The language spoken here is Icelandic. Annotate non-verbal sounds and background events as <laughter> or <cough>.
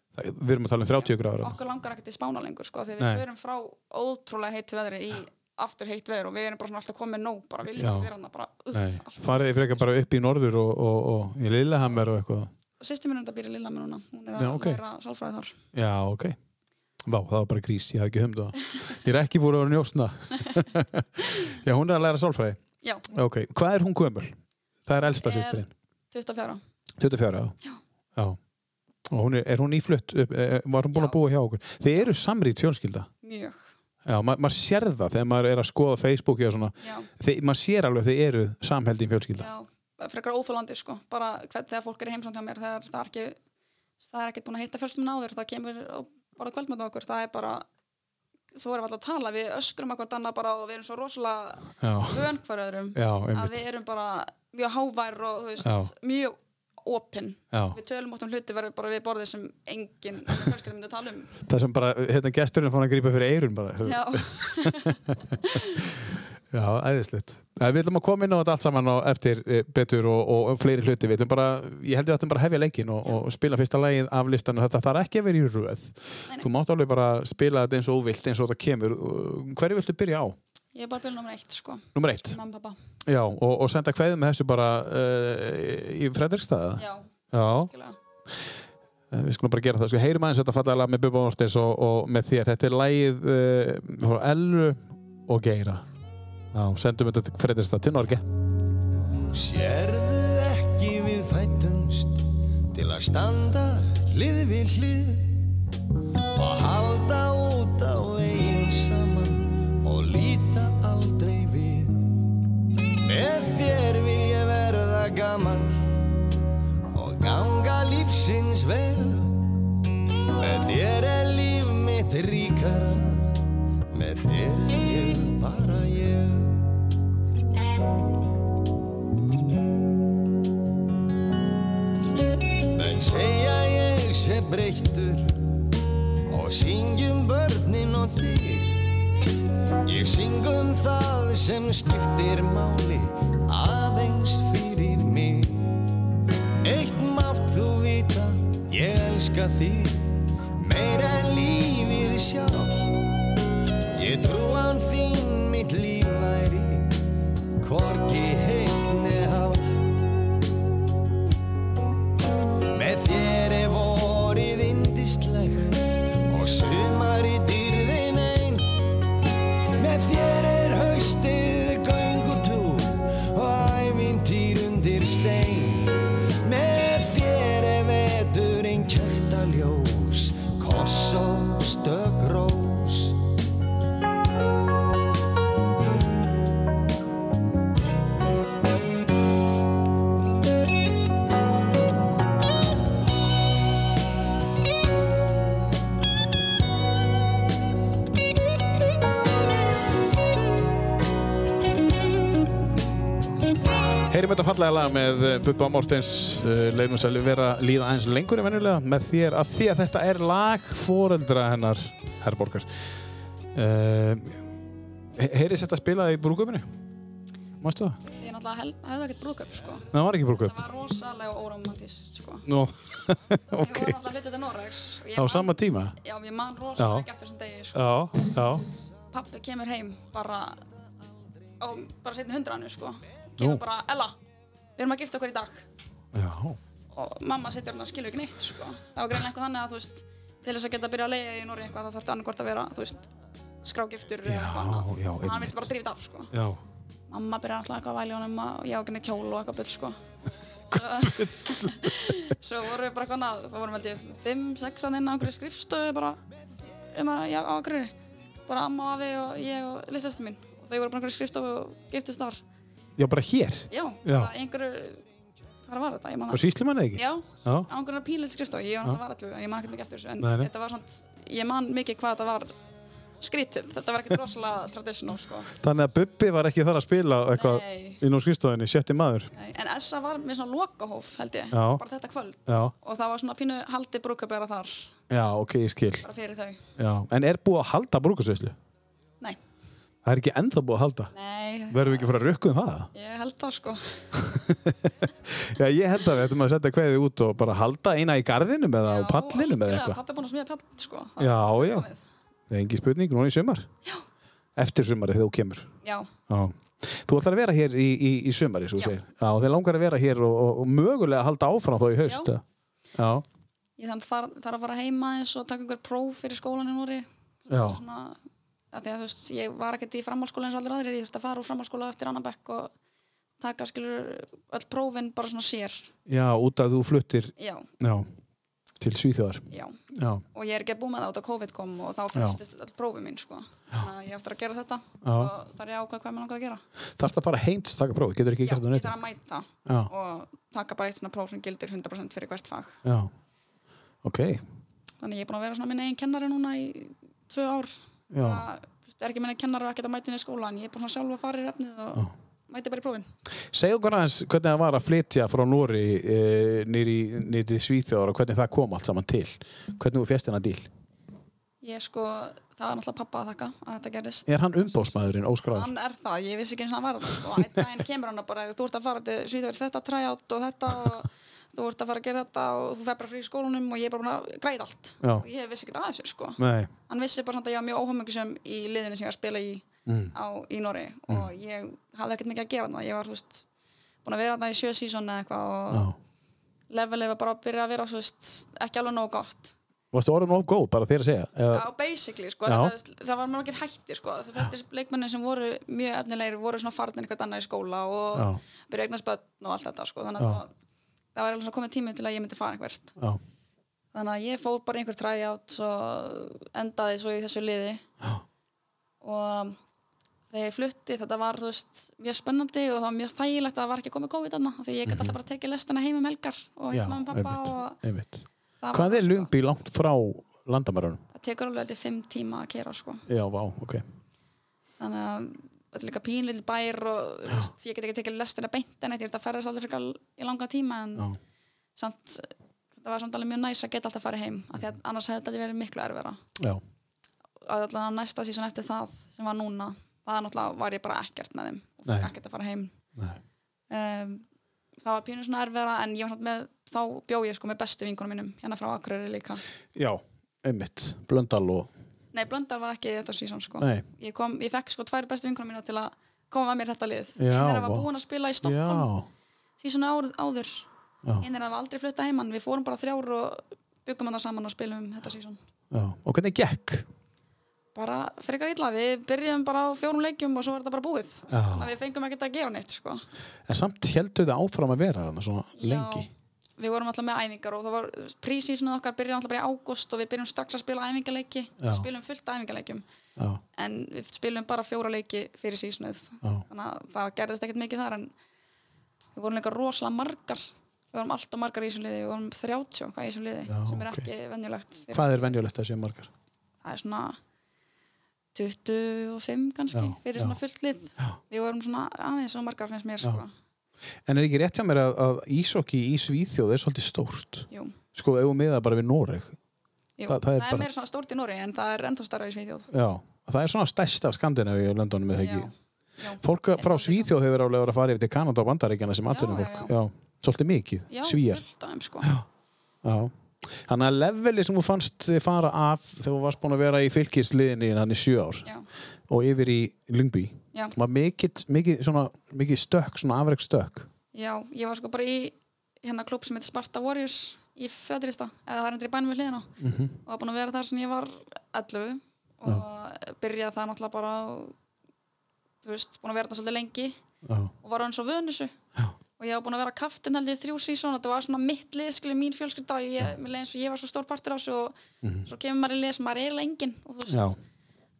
það- við erum að tala um 30 gráður okkur langar ekkert í spána lengur sko, þegar Nei. við förum frá ótrúlega heitu veðri í aftur heitt veður og við erum bara svona alltaf komið nóg bara, Já. við viljum ekki vera hann bara Nei, uff, allt. fariði frekar bara upp í norður og, og, og í Lillehammer og eitthvað og sýsti minn er þetta býr í Lilla mér núna hún er að Já, ok. læra sálfræði þar Já, ok, Vá, það var bara grís, ég hafði ekki humdu það. Ég er ekki búin að vera njósna. <laughs> Já, hún er að læra sálfræði. Já, Ok, hvað er hún gömul? Það er elsta Er- sýstirinn. 24 24 ára? Já. Já. Og hún er, er hún íflutt, upp, eh, var hún búin Já. að búa hjá okkur? Þið eru samrýtt fjölskylda. mjög, Já, ma maður sér það þegar maður er að skoða Facebooki og svona. já, Þið, maður sér alveg að þið eru samheldin fjölskylda. já frekar óþólandi sko, bara hvern þegar fólk er í heimsókn hjá mér þegar það er ekki það er ekkert búin að hitta fjölsum náður, það kemur og bara kvöldmönd okkur, það er bara þú erum alltaf að tala, við öskrum okkur annað bara og við erum svo rosalega Já, vön hver öðrum já, að einmitt. við erum bara mjög hávær og þú veist, Já. mjög opinn Já. við tölum átt um hluti verður bara við borðið sem <laughs> enginn í fjölskyldum myndi að tala um Það sem bara, hérna, gesturinn fór að grípa fyrir eirun bara. já, Já, æðislegt. Æ, Við ætlum að koma inn á þetta allt saman á eftir e, betur og, og, og fleiri hluti. Við ætlum bara, ég held við ætlum bara að hefja leikin og, og spila fyrsta lagið af listan og þetta þarf ekki að vera í röð. nei. Þú mátt alveg bara spila þetta eins og óvilt eins og þetta kemur. Uh, Hverju viltu byrja á? ég er bara byrjun nummer eitt sko, Númer eitt. mamma, pappa Já, og, og senda kveðið með þessu bara uh, í Fredrikstaða. já, Já, okkurlega eh, við skulum bara gera það. Sko, heyrum aðeins þetta fallega lag með Bubba Mortens og, og með þér. Þetta er lagið uh, frá Elru og Geira. Já, sendum þetta til Fredrikstað til Norge. Sérðu ekki við fættumst til að standa hlið við hlið og halda út á eigin saman og líta aldrei við. Með þér vil ég verða gaman og ganga lífsins vel. Með þér er líf mitt ríkara, með þér er ég bara ég. Menn segja ég sé breyttur og syngjum börnin og þig Ég syng um það sem skiptir máli aðeins fyrir mig Eitt mátt þú vita, ég elska þig meira en lífið sjálf Ég trúan þín mitt líf væri hvorki heitni hálf Með þér er vorið indislegt og sumar í dýrðin einn. Með þér er haustið göngutúr og ævintýr undir stein. Með þér er veturinn kjartaljós, koss og stökrós. Heyrim þetta fallega lag með eh, Bubba Mortens uh, leiðum sæli vera að líða aðeins lengur en venjulega með þér að því að þetta er lag foreldra hennar herrborgar uh, Heyris þetta spilað í brúköpinu? Mástu það? ég er náttúrulega hel- hefði ekkert brúðkaup sko Nei, það var ekki það brúköp var rosalega óromantist sko Nú, <laughs> við ok vorum alltaf að flytja til Noregs og ég Á man- sama tíma? já, ég man rosalega Já. ekki eftir þessum degi sko. Já, já pappi kemur heim bara á bara setni hundranu sko Nú. kemur bara, Ella, við erum að gifta okkur í dag Já, og mamma setjar hann að skilja ekki neitt sko. það var greinlega eitthvað þannig að þú veist til þess að geta að byrja að leiða í Noregi eitthvað þá þarf þetta annarkvort að vera þú veist skrágiftur eða Já, eitthvað annað. já, og hann einmitt. vildi bara drífið af sko já mamma byrjar alltaf eitthvað að væli honum að ég á ekki neitt kjól og eitthvað bull <laughs> sko svo, <laughs> svo vorum við bara eitthvað nað við vorum held ég 5-6 inn á einhverju skrifstöðu bara um að, já, á einhverju bara amma og afi og ég og listastu mín og þau voru bara á einhverju skrifstofu og giftist þar Já, bara hér? já, Já. bara einhverju hvað var þetta, ég man Á að síslimann eða ekki? já, Já. á einhverju pínleiti skrifstofu ég var alltaf var allu, ég man ekki mikið eftir þessu en Nei, nei. þetta var svona, ég man mikið hvað þetta var skrítið, þetta var ekkert rosalega <laughs> traditional sko Þannig að Bubbi var ekki þar að spila eitthvað Nei. inn á skrifstofinni, sjötti maður Nei, En Essa var með svona lokahóf held ég, Já. bara þetta kvöld Já, og það var svona pínu haldið brúkabera þar já, ok, ég skil bara fyrir þau. Já, en er búið að halda brúkusveislu? Nei, Það er ekki ennþá búið að halda. nei, Verðum við ekki að fara að rukka um það? ég held það sko. Já, ég held að við ættum að setja kveðið út og bara halda eina í garðinum eða á Já, pallinum eða algjörlega, eitthvað. Pabbi er búinn að smíða pall sko. það Já, er já. komið. Það er engi spurning, núna í sumar. Já. Eftir sumari þegar þú kemur. Já, Já. Þú ætlar að vera hér í, í, í sumari, svo þú Já. segir. Já, þið langar að vera hér og, og, og mögulega halda áfram þá í haust. Já. eða? Já. ég þannig far, þarf að fara heima eins og taka einhver próf fyrir skólan í Nóri Já. svona, að því að þú veist ég var ekkert í framhalskóla eins og allir aðrir ég þurfti að fara úr framhalskóla eftir annan bekk og taka skilur öll prófin bara svona sér Já, út að þú fluttir já, já, til Svíþjóðar. já, Já, og ég er ekki að búið með það út að COVID kom og þá frestist öll prófi mín sko. þannig að ég á eftir að gera þetta og þar er ég að ákvað hvað mér langar að gera þarfst að fara heim til að taka prófið, getur ekki já, gert það ég neitt. þarf að mæta Já, og taka bara eitt svona próf sem gildir 100% fyrir hvert fag já, ok, þannig ég er búin að vera svona minn eigin kennari núna í tvö ár já. það þú veist, er ekki minna kennari ekkert að mæta inn í skóla en ég er bara svona sjálf að fara í refnið og mæti bara í prófin Segðu okkur aðeins hvernig það var að flytja frá Nóri e, nýri, nýri Svíþjóðar og hvernig það kom allt saman til. Hvernig þú fjast hennar díl? ég sko, það er náttúrulega pappa að þakka að þetta gerist Er hann umbósmaðurinn óskráður? hann er það, ég vissi ekki eins og hann var það sko. einn daginn kemur hann og bara, þú ert að fara til Svíþjóður þetta tryout og þetta og þú ert að fara að gera þetta og þú fer bara frí í skólanum og ég er bara búin að græða allt Já. og ég vissi ekki aðeins sko. Nei, hann vissi bara samt að ég var mjög óhafmyggisum í liðinu sem ég var að spila í Mm. á, í Nóri og ég hafði ekkert mikið að gera þarna ég var, þú veist, búin að vera þarna í sjö sísón eða eitthvað og já. levelið var bara að byrja að vera, þú veist, ekki alveg nóg gott Varstu orðin of góð bara þér að segja? Eða, á basically, sko, Já. það, það var margir hættir sko, það flestir leikmenni sem voru mjög efnilegir voru svona farnir eitthvað annað í skóla og Já. byrja eignast börn og allt þetta, sko, þannig að Já. það, það var alveg svona komið tími til að ég myndi fara einhvert já, þannig að ég fór bara í einhver tryout og endaði svo í þessu liði já, og þegar ég flutti þetta var þú veist, mjög spennandi og það var mjög þægilegt að það var ekki komið COVID annað því ég gæti alltaf bara tekið lestina heim um helgar og Mhm. já, hitt mamma og pappa og einmitt, einmitt. það var Hvað er sko- lungbi langt frá landamærunum? það tekur alveg aldrei fimm tíma að kera sko. Já, vá, ok. þannig að þetta er líka pínlill bær og þú veist, ég get ekki tekið lestina beint en eitt, ég er þetta ferðast aldrei fyrir í langa tíma en Já, samt, þetta var samt alveg mjög næs að geta alltaf farið heim af því að annars hefði þetta aldrei verið miklu erfira já, að allan að næsta síðan eftir það sem var núna, það náttúrulega var ég bara ekkert með þeim og Nei. fekk ekkert að fara heim nei, um, það var pínu svona erfara en ég var samt með, þá bjó ég sko með bestu vingunum mínum hérna frá Akureyri líka já, einmitt, blöndal og, nei, Blöndal var ekki í þetta sísón sko nei, ég, kom, ég fekk sko tvær bestu vingunum mína til að koma með mér í þetta lið Já, þeirra var vá. búin að spila í já, Stockholm sísónu áður, áður. já, hinn er að aldrei flutta heimann, við fórum bara þrjár og byggum hann saman og spilum þetta sísón já. Og hvernig gekk? bara frekar illa, við byrjum bara á fjórum leikjum og svo var þetta bara búið Já. þannig að við fengum ekkert að gera neitt sko. En samt heldur það áfram að vera þarna svona lengi. Já, við vorum alltaf með æfingar og það var prísísnuð okkar byrjum alltaf bara í ágúst og við byrjum strax að spila æfingaleiki Já. spilum fullt af æfingaleikjum Já, en við spilum bara fjóra leiki fyrir sísnuð já, þannig að það gerðist ekkert mikið þar en við vorum líka rosalega margar við vorum alltaf margar í þessum liði við vorum 30 og hvað í þessum liði Já, sem er ok. ekki venjulegt Hvað er venjulegt að sé margar? það er svona 25 kannski Já, fyrir já. svona fullt lið Já. við vorum svona aðeins og margar finnst mér sko. En er ekki rétt hjá mér að, að ísokki í Svíþjóð er svolítið stórt? Jú. Sko, ef við miða bara við Noreg. Jú, Þa- það, það er er bara- meira svona stórt í Nóri en það er enda starra í Svíþjóð Já, það er svona stærst af Skandinavíu og löndunum með það Já, ekki. já. Fólk frá Svíþjóð hefur álega verið að fara yfir til Kanada og Bandaríkjana sem Já, atvinnum já, Já, svolítið mikið. já, Svíjar. fullt af þeim, sko. Já. Þannig að leveli sem þú fannst þig fara af þegar þú varst búin að vera í fylkisliðinni hann í sjö ár já, og yfir í Lungby já, var mikið, mikið, svona, mikið stökk, svona afreg stökk. já, ég var sko bara í hérna klub sem heitir Sparta Warriors í Fredrista, eða það er endur í bænum við hliðina Mm -hmm. og það er búin að vera þar sem ég var 11 og byrjaði það náttúrulega bara á- þú veist, búin að vera það svolítið lengi Já, og var hann svo vönusu já, og ég var búin að vera kaftin held ég þrjú sísón þetta var svona mitt lið, skilur mín fjölskylda og ég, mér leið eins og ég var svo stór partur af þessu og svo kemur maður í lið sem maður er eiginlega enginn og þú veist, Mhm. já,